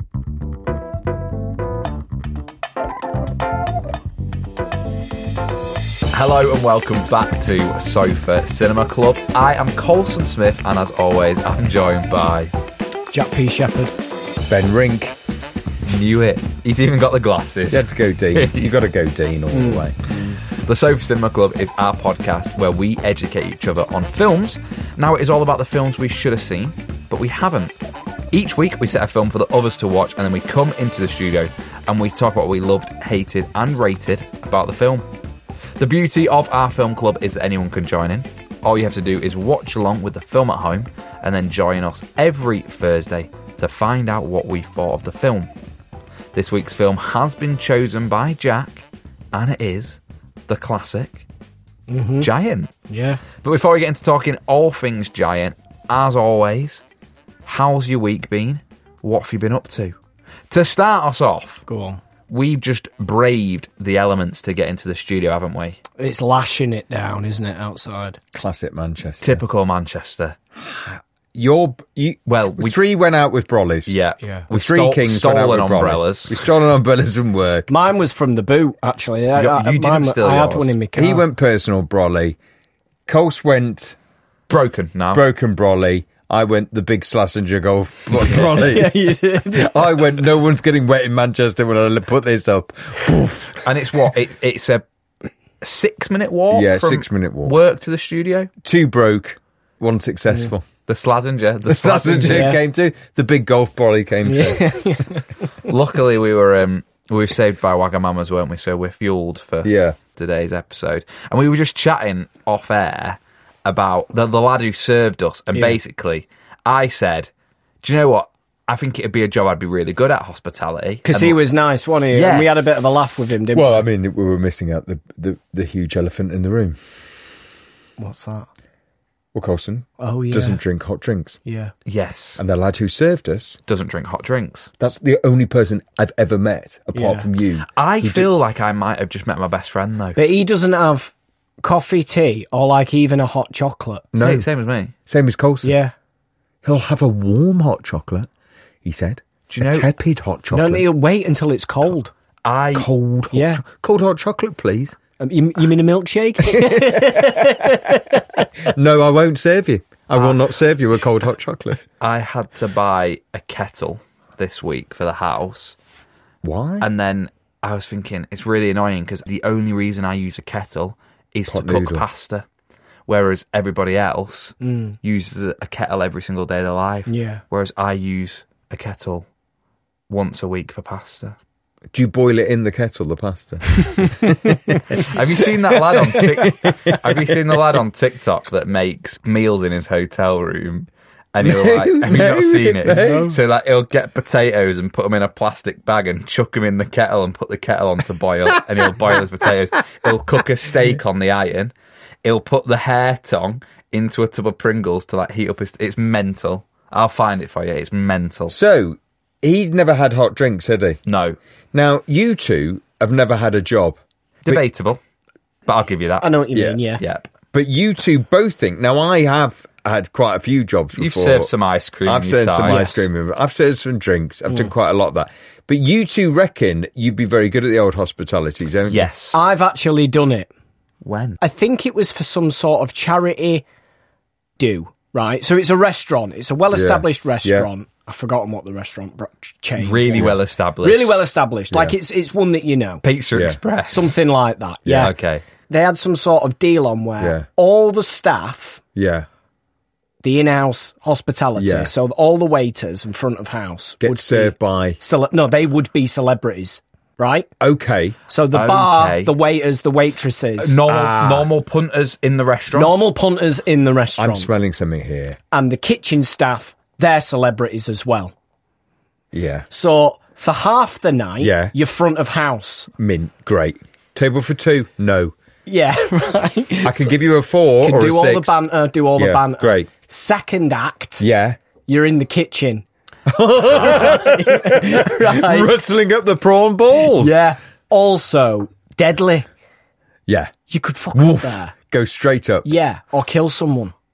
Hello and welcome back to Sofa Cinema Club. I am Colson Smith, and as always, I'm joined by Jack P. Shepherd. Ben Rink. Knew it. He's even got the glasses. Mm. You had to go Dean. you got to go Dean all the way. The Sofa Cinema Club is our podcast where we educate each other on films. Now it is all about the films we should have seen, but we haven't. Each week we set a film for the others to watch, and then we come into the studio and we talk about what we loved, hated, and rated about the film. The beauty of our film club is that anyone can join in. All you have to do is watch along with the film at home and then join us every Thursday to find out what we thought of the film. This week's film has been chosen by Jack and it is the classic Mm-hmm. Giant. Yeah. But before we get into talking all things Giant, as always, how's your week been? What have you been up to? To start us off, Go on. we've just braved the elements to get into the studio, haven't we? It's lashing it down, isn't it, outside? Classic Manchester. Typical Manchester. Your you, Well, we- three went out with brollies. Yeah. Yeah. the We've three stole- kings went out stolen with umbrellas. Brollies. We stolen umbrellas from work. Mine was from the boot, actually. I, You- I- you didn't mine wa- steal I had yours. one in my car. He went personal brolly. Coles went Broken now. broken brolly. I went the big Slassinger golf brolly. yeah, you did. I went. No one's getting wet in Manchester when I put this up. Poof. and it's what? It, it's a six minute walk? Yeah, from six-minute walk. Work to the studio? Two broke, one successful. The Slazenger. The The Slassinger Yeah. came to. The big golf brolly came to. Luckily, we were um, we were saved by Wagamamas, weren't we? So we're fueled for Yeah. today's episode. And we were just chatting off air about the, the lad who served us. And basically, I said, Do you know what? I think it'd be a job I'd be really good at hospitality. Because And he look- was nice, wasn't he? Yeah. And we had a bit of a laugh with him, didn't Well, I mean, we were missing out the, the, the huge elephant in the room. we? What's that? Well, Colson Oh, yeah. doesn't drink hot drinks. Yeah. Yes. And the lad who served us, Doesn't drink hot drinks. that's the only person I've ever met, apart Yeah. from you. I feel like I might have just met my best friend, though. But he doesn't have coffee, tea, or like even a hot chocolate. Sa- No. Same, as me. Same as Colson. Yeah. He'll have a warm hot chocolate, he said. Do you a know- tepid hot No, chocolate. no, he'll wait until it's cold. I cold hot Yeah. cho- cold hot chocolate, please. Um, you, you mean a milkshake? no, I won't serve you. I will not serve you a cold hot chocolate. I had to buy a kettle this week for the house, Why? and then I was thinking it's really annoying because the only reason I use a kettle is Pot to cook noodle. Mm. pasta, whereas everybody else uses a kettle every single day of their life. Yeah. Whereas I use a kettle once a week for pasta. Do you boil it in the kettle, the pasta? Have you seen that lad on Tik- Have you seen the lad on TikTok that makes meals in his hotel room? And he'll like, have you no, not seen it? no. So like, he'll get potatoes and put them in a plastic bag and chuck them in the kettle and put the kettle on to boil. and he'll boil his potatoes. He'll cook a steak on the iron. He'll put the hair tongue into a tub of Pringles to like heat up his. It's mental. I'll find it for you. It's mental. so, he'd never had hot drinks, had he? No, Now, you two have never had a job. debatable, but I'll give you that. I know what you mean, yeah. Yeah. Yeah, But you two both think. Now, I have had quite a few jobs before. you've served some ice cream. I've in your served some time. Mm. ice cream. I've served some drinks. I've done quite a lot of that. But you two reckon you'd be very good at the old hospitality, don't you? Yes. I've actually done it. when? I think it was for some sort of charity do, right? So it's a restaurant. It's a well established Yeah. restaurant. I've forgotten what the restaurant br- chain Really was. well established. Really well established. Like it's it's one that you know. Pizza Yeah. Express. Something like that. Yeah, Yeah. Okay. They had some sort of deal on where Yeah. all the staff, Yeah. the in house hospitality, Yeah. so all the waiters and front of house Get would served be by. cele- no, they would be celebrities, right? Okay. So the bar, Okay. the waiters, the waitresses, Normal, Ah. normal punters in the restaurant. normal punters in the I'm restaurant, smelling something here. and the kitchen staff, they're celebrities as well. Yeah. So for half the night, Yeah. you're front of house. Mint. Great. Table for two? No. Yeah, right. I can give you a four Can or a do all six. the banter, do all Yeah, the banter. great. Second act, Yeah. you're in the kitchen. Rustling up the prawn balls. Also, deadly. Yeah. You could fuck Woof. up there. Go straight up. Yeah, or kill someone.